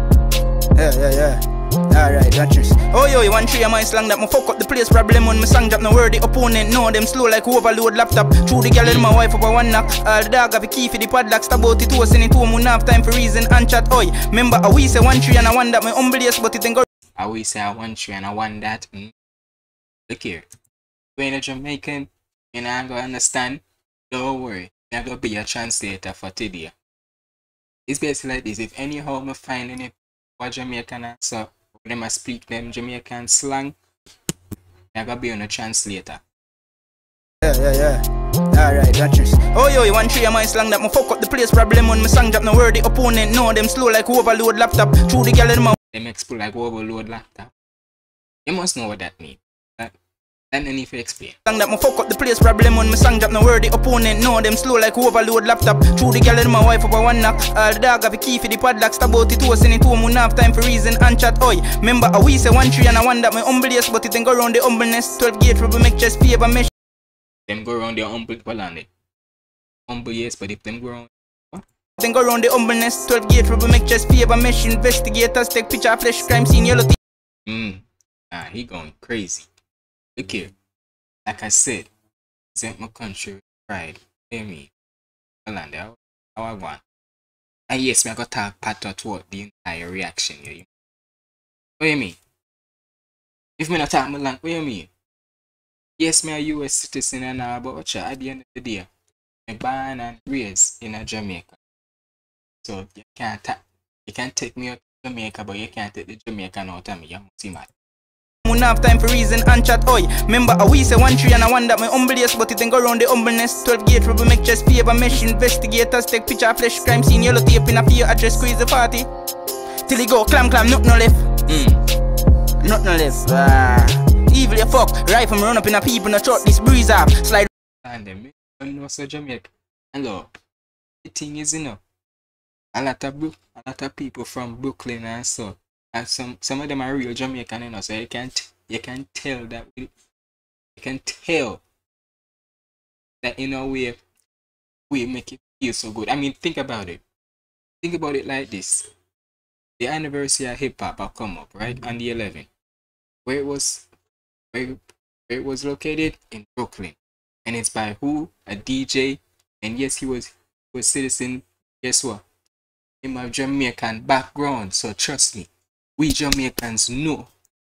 Yeah, yeah, yeah. Alright, watchers. Oh yo, you want three of my slang that me fuck up the place. Problem when my song drop, no word the opponent know them slow like overload laptop. Through the girl in my wife up a one knock. All the dog have a key for the padlock. Stab out it, in it home, we have time for reason and chat. Oi, remember I we say one tree and I want that my humbliest, but it ain't go I always say I want you and I want that. Mm. Look here. You ain't a Jamaican, you not gonna understand. Don't worry. There's gonna be a translator for today. It's basically like this. If anyhow me find any for Jamaican and so them I speak them Jamaican slang, I gotta be on a translator. Yeah, yeah, yeah. Alright, watchers. Oh yo, you want three of my slang that me fuck up the place. Problem when my song drop, no word the opponent know them slow like overload laptop. Through the girl in my Them explode like overload laptop. You must know what that means. That that need to explain. Song that me fuck up the place problem when my song drop no word the opponent No, them slow like overload laptop through the girl and my wife up a one knock all the dog have a key for the padlock stab out it send it home have time for reason and chat oi remember I we say one tree and I want that my humbliest but it ain't go round the humbleness 12 gate rubber make chest paper mesh Them go around their humble well on it. Humble yes, but if them go around then go round the humbleness 12 gate rubber make chest paper mesh investigators take picture of flesh crime scene yellow Mm. Ah, he going crazy. Look here. Like I said, represent my country with pride. Hear me? On there. How I want. And yes, me I got talk part of what the entire reaction. You- What you mean? If me not talk my language, what you mean? Yes, me a US citizen and all, but watch out, at the end of the day, me born and raised in a Jamaica. So you can't you can't take me out to Jamaica, but you can't take the Jamaican out of me. You must see my We not have time for reason and chat. Oi, remember I we say one tree and I want that my humbliest, but it ain't go round the humbleness. 12 gate rubber make chest paper mesh. Investigators take picture of flesh crime scene yellow tape in a fear address squeeze the party. Till he go clam clam, nothing no left, Mm. nothing no left. Ah. Evil you fuck, rifle me run up in a people, no shot this breeze off. Slide and them me don't know so Jamaica. Hello. The thing is, you know, a lot of a lot of people from Brooklyn and so, and some some of them are real Jamaican, you know. So you can t- you can tell that we, you can tell that in a way we make it feel so good. I mean, think about it. Think about it like this: the anniversary of hip hop will come up right on the 11th. where it was where, where it was located in Brooklyn. And it's by who? A DJ. And yes, he was was citizen. Guess what? In my Jamaican background. So trust me, we Jamaicans know.